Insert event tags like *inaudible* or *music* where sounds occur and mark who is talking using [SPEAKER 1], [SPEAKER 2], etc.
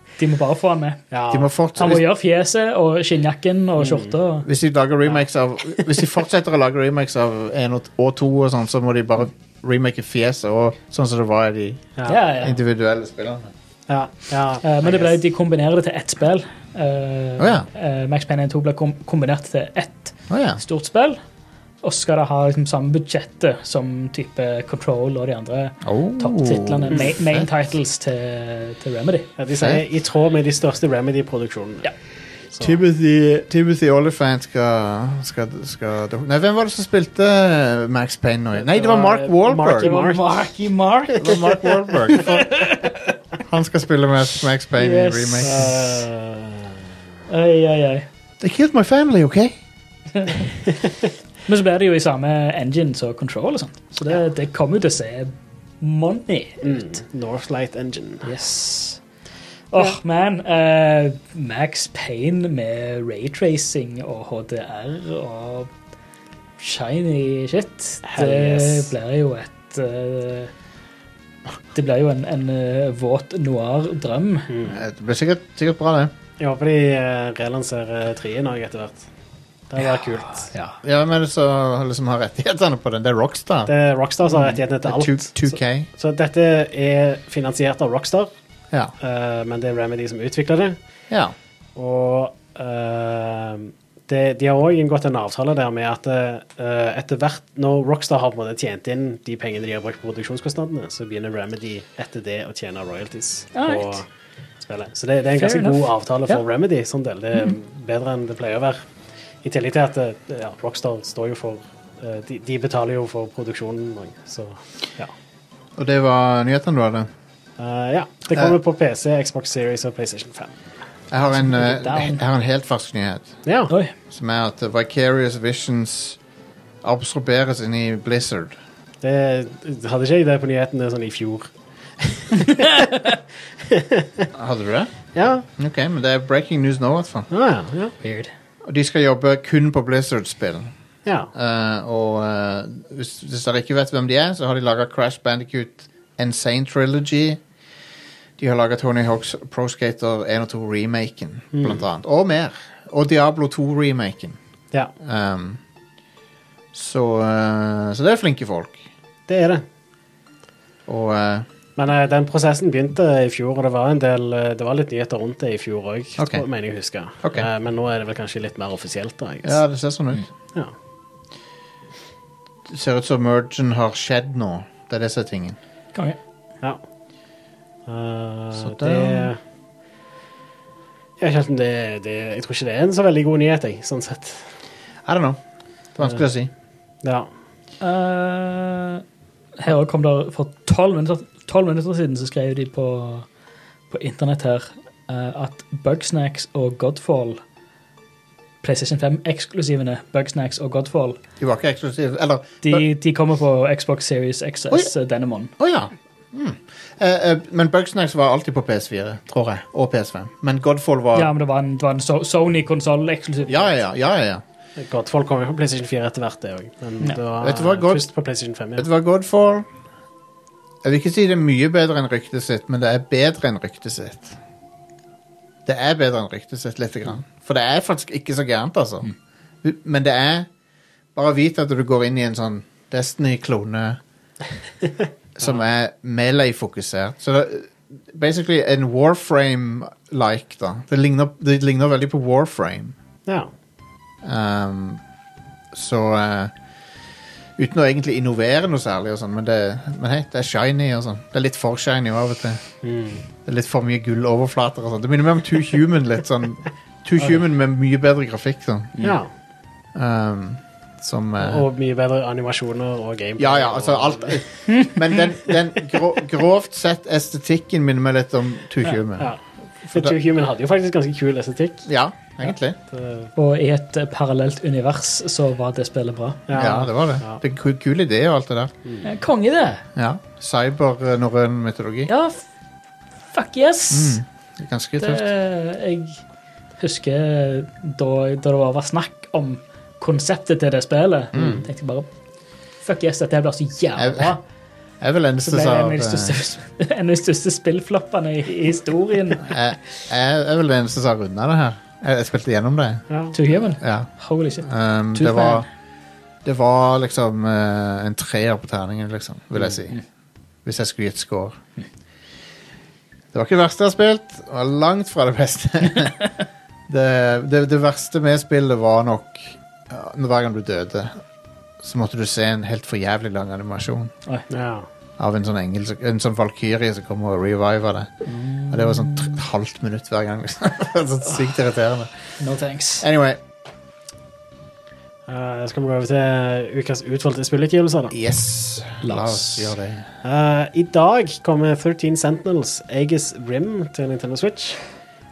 [SPEAKER 1] De må bare få han med.
[SPEAKER 2] Ja.
[SPEAKER 3] De må fortsette
[SPEAKER 1] Han må
[SPEAKER 3] hvis,
[SPEAKER 1] gjøre fjeset og skinnjakken og skjorta. og-
[SPEAKER 3] hvis de lager remakes av Hvis de fortsetter å lage remakes av 1 og 2 og sånn, så må de bare remake fjeset og sånn som det var i de
[SPEAKER 1] Ja, ja.
[SPEAKER 3] individuelle spillerne.
[SPEAKER 2] Ja, ja.
[SPEAKER 1] Eh, Men det ble, de kombinerer det til ett spill. Eh,
[SPEAKER 3] Å, ja.
[SPEAKER 1] eh, Max Payne 1 og 2 ble kom kombinert til ett
[SPEAKER 3] Å ja.
[SPEAKER 1] stort spill. Og så skal det ha liksom, samme budsjettet som type Control og de andre
[SPEAKER 3] Oh.
[SPEAKER 1] topptitlene, main, main titles til, til Remedy.
[SPEAKER 2] Ja, de sier i tråd med de største Remedy-produksjonene.
[SPEAKER 1] Ja.
[SPEAKER 3] Timothy, Timothy Oliphant skal, skal, skal Nei, hvem var det som spilte Max Payne nå? Nei, det var Mark Wahlberg.
[SPEAKER 1] Det var Marky Mark.
[SPEAKER 3] Det var Mark Wahlberg. For- *laughs* Han skal spille Max, Max Payne
[SPEAKER 1] Yes.
[SPEAKER 3] i remake.
[SPEAKER 2] Eh,
[SPEAKER 1] Oi, oi, oi.
[SPEAKER 3] They killed my family, okay?
[SPEAKER 1] Men så blir det jo i samme engine som Control og sånt. Så det, det kommer jo til å se money.
[SPEAKER 2] mm, Northlight Engine.
[SPEAKER 1] Yes. Åh, man. eh, Max Payne med raytracing og HDR og shiny shit.
[SPEAKER 2] Hell
[SPEAKER 1] Det
[SPEAKER 2] yes.
[SPEAKER 1] blir jo et eh, Det blir jo en, en eh, våt noir drøm.
[SPEAKER 2] Mm.
[SPEAKER 3] Eh, Det blir sikkert, sikkert bra, det.
[SPEAKER 2] Jeg håper de eh, relanserer trien òg etter hvert. Det hadde vært kult.
[SPEAKER 1] Ja.
[SPEAKER 3] Ja, Hvem er det som liksom har rettighetene på den? Det er Rockstar.
[SPEAKER 2] Det er Rockstar som har rettighetene
[SPEAKER 3] Mm. Det
[SPEAKER 2] til
[SPEAKER 3] er
[SPEAKER 2] alt.
[SPEAKER 3] 2, 2K.
[SPEAKER 2] Så, så dette er finansiert av Rockstar,
[SPEAKER 3] Ja.
[SPEAKER 2] eh, men det er Remedy som utvikler det.
[SPEAKER 3] ja.
[SPEAKER 2] Og eh, det, de har òg inngått en avtale der med at eh, etter hvert når Rockstar har på en måte tjent inn de pengene de har brukt på produksjonskostnadene, så begynner Remedy etter det å tjene royalties på
[SPEAKER 1] Alright.
[SPEAKER 2] spillet. Så det, det er en
[SPEAKER 1] Fair
[SPEAKER 2] ganske god
[SPEAKER 1] enough.
[SPEAKER 2] avtale for
[SPEAKER 1] Ja. Mm.
[SPEAKER 2] Remedy som del. Det er bedre enn det pleier å være. I tillegg til at eh, ja, Rockstar står jo for eh, de, de betaler jo for produksjonen òg, så ja.
[SPEAKER 3] Og det var nyhetene du hadde?
[SPEAKER 2] Eh, ja. Det kommer på PC, Xbox Series og PlayStation 5.
[SPEAKER 3] Jeg har en, eh,
[SPEAKER 1] down.
[SPEAKER 3] jeg har en helt fersk nyhet.
[SPEAKER 2] Ja.
[SPEAKER 1] Oi.
[SPEAKER 3] Som er at Vicarious Visions absorberes inn i Blizzard.
[SPEAKER 2] Det hadde ikke jeg det på nyhetene sånn i fjor.
[SPEAKER 3] Hadde du det?
[SPEAKER 2] Ja,
[SPEAKER 3] Ok, men det er breaking news nå, i hvert fall.
[SPEAKER 2] Ah, ja.
[SPEAKER 1] Weird.
[SPEAKER 3] Og de skal jobbe kun på Blizzard-spill.
[SPEAKER 2] ja.
[SPEAKER 3] Eh, og eh, hvis, hvis dere ikke vet hvem de er, så har de laga Crash Bandicoot Insane Trilogy. De har laga Tony Hawks Pro Skater 1 og 2-remaken, blant annet. Og mer. Og Diablo 2-remaken.
[SPEAKER 2] ja.
[SPEAKER 3] Um, så, eh, så det er flinke folk.
[SPEAKER 2] Det er det.
[SPEAKER 3] Og eh,
[SPEAKER 2] Men eh, den prosessen begynte i fjor, og det var, en del, eh, det var litt nyheter rundt det i fjor òg.
[SPEAKER 3] Ok.
[SPEAKER 2] Mener jeg å huske.
[SPEAKER 3] Ok.
[SPEAKER 2] Eh, men nå er det vel kanskje litt mer offisielt, da. jeg guess.
[SPEAKER 3] ja, det ser sånn ut.
[SPEAKER 2] Ja.
[SPEAKER 3] Det ser ut som mergen har skjedd nå. Det er disse tingene.
[SPEAKER 1] Konge.
[SPEAKER 2] ja. Eh,
[SPEAKER 3] Så
[SPEAKER 2] det
[SPEAKER 3] det-
[SPEAKER 2] jeg, vet ikke om det, det, jeg tror ikke det er en så veldig god nyhet, jeg, sånn sett.
[SPEAKER 3] I don't know. Det er vanskelig å si.
[SPEAKER 2] Ja.
[SPEAKER 1] Eh, her også kom det for tolv minutter, 12 minutter siden så skrev de på, på internett her eh, at Bugsnacks og Godfall PlayStation 5-eksklusivene Bugsnacks og Godfall
[SPEAKER 3] De var ikke eksklusive. Eller
[SPEAKER 1] de, de kommer på Xbox Series XS eh, denne måneden.
[SPEAKER 3] Å ja. Mm. Eh, eh, men Bugsnax var alltid på PS4, tror jeg. Og PS5. Men Godfall var
[SPEAKER 1] Ja, men det var en, det var en so Sony-konsoll eksklusiv.
[SPEAKER 3] Ja, ja, ja. ja, ja.
[SPEAKER 2] Godt, folk kommer jo på PlayStation 4 etter hvert, det òg. Men
[SPEAKER 1] Ja.
[SPEAKER 2] det var
[SPEAKER 3] Vet du hva,
[SPEAKER 2] eh,
[SPEAKER 3] godt-
[SPEAKER 2] først på PlayStation 5.
[SPEAKER 3] Vet
[SPEAKER 2] Ja.
[SPEAKER 3] du hva, Godfall Jeg vil ikke si det er mye bedre enn ryktet sitt, men det er bedre enn ryktet sitt. Det er bedre enn ryktet sitt, lite grann. For det er faktisk ikke så gærent, altså. Men det er Bare vit at du går inn i en sånn Destiny-klone som er Melee-fokusert. Så det er basically en Warframe-like, da. Det ligner, det ligner veldig på Warframe.
[SPEAKER 2] Ja.
[SPEAKER 3] Um, så eh, Uten å egentlig innovere noe særlig, og sånn, men, det, men hei, det er shiny. og sånn. Det er litt for shiny av og til. Det er Litt for mye gulloverflater. og sånn. Det minner meg om Two Human. litt sånn. Two Human med mye bedre grafikk. sånn.
[SPEAKER 2] ja.
[SPEAKER 3] Um, som eh,
[SPEAKER 2] Og mye bedre animasjoner og gameplay.
[SPEAKER 3] Ja, ja, altså
[SPEAKER 2] og-
[SPEAKER 3] alt Men den, den gro, grovt sett estetikken minner meg litt om Two Human.
[SPEAKER 2] Ja. For Two Human hadde jo faktisk ganske kul estetikk.
[SPEAKER 3] Ja, egentlig.
[SPEAKER 2] Det-
[SPEAKER 1] Og i et eh, parallelt univers så var det spillet bra.
[SPEAKER 3] Ja, det var det.
[SPEAKER 2] Ja.
[SPEAKER 3] Det er en kul, kul idé og alt det der.
[SPEAKER 1] Eh, Konge, det!
[SPEAKER 3] Ja. Cyber-norrøn mytologi.
[SPEAKER 1] Ja, f- fuck yes!
[SPEAKER 3] Mm. Ganske
[SPEAKER 1] Det,
[SPEAKER 3] tøft.
[SPEAKER 1] jeg husker da, da det var snakk om konseptet til det spillet. tenkte jeg bare Fuck yes, dette her blir så jævla
[SPEAKER 3] Mm. Jeg-
[SPEAKER 1] bra.
[SPEAKER 3] Jeg vil eneste
[SPEAKER 1] Så ble det
[SPEAKER 3] som eh,
[SPEAKER 1] en av de største, *laughs* en av de største spillfloppene i, i
[SPEAKER 3] *laughs*
[SPEAKER 1] historien.
[SPEAKER 3] jeg, jeg er vel den eneste som har runda det her. Jeg, jeg spilte gjennom det.
[SPEAKER 2] Ja.
[SPEAKER 1] To human.
[SPEAKER 3] Ja.
[SPEAKER 1] Holy shit.
[SPEAKER 3] Um,
[SPEAKER 1] Too
[SPEAKER 3] det, var,
[SPEAKER 1] bad.
[SPEAKER 3] det var liksom eh, en treer på terningen, liksom, vil jeg si.
[SPEAKER 1] Mm.
[SPEAKER 3] Hvis jeg skulle gitt score. Det var ikke det verste jeg har spilt. Det var langt fra det
[SPEAKER 1] *laughs*
[SPEAKER 3] beste. det, det, det verste med spillet var nok ja, hver gang du døde. så måtte du se en helt for jævlig lang animasjon
[SPEAKER 2] Ja.
[SPEAKER 3] av en sånn, engel, en sånn valkyrie som kommer og reviver det. Og det var sånn tr- et halvt minutt hver gang. liksom. *laughs* Det var sånn sykt irriterende.
[SPEAKER 1] No thanks.
[SPEAKER 3] Anyway,
[SPEAKER 2] Eh, skal vi gå over til eh, ukas utvalgte spillutgivelser, da?
[SPEAKER 3] yes. La oss
[SPEAKER 2] oss.
[SPEAKER 3] gjøre det.
[SPEAKER 2] Eh, I dag kommer 13 Sentinels Aegis Rim til Nintendo Switch.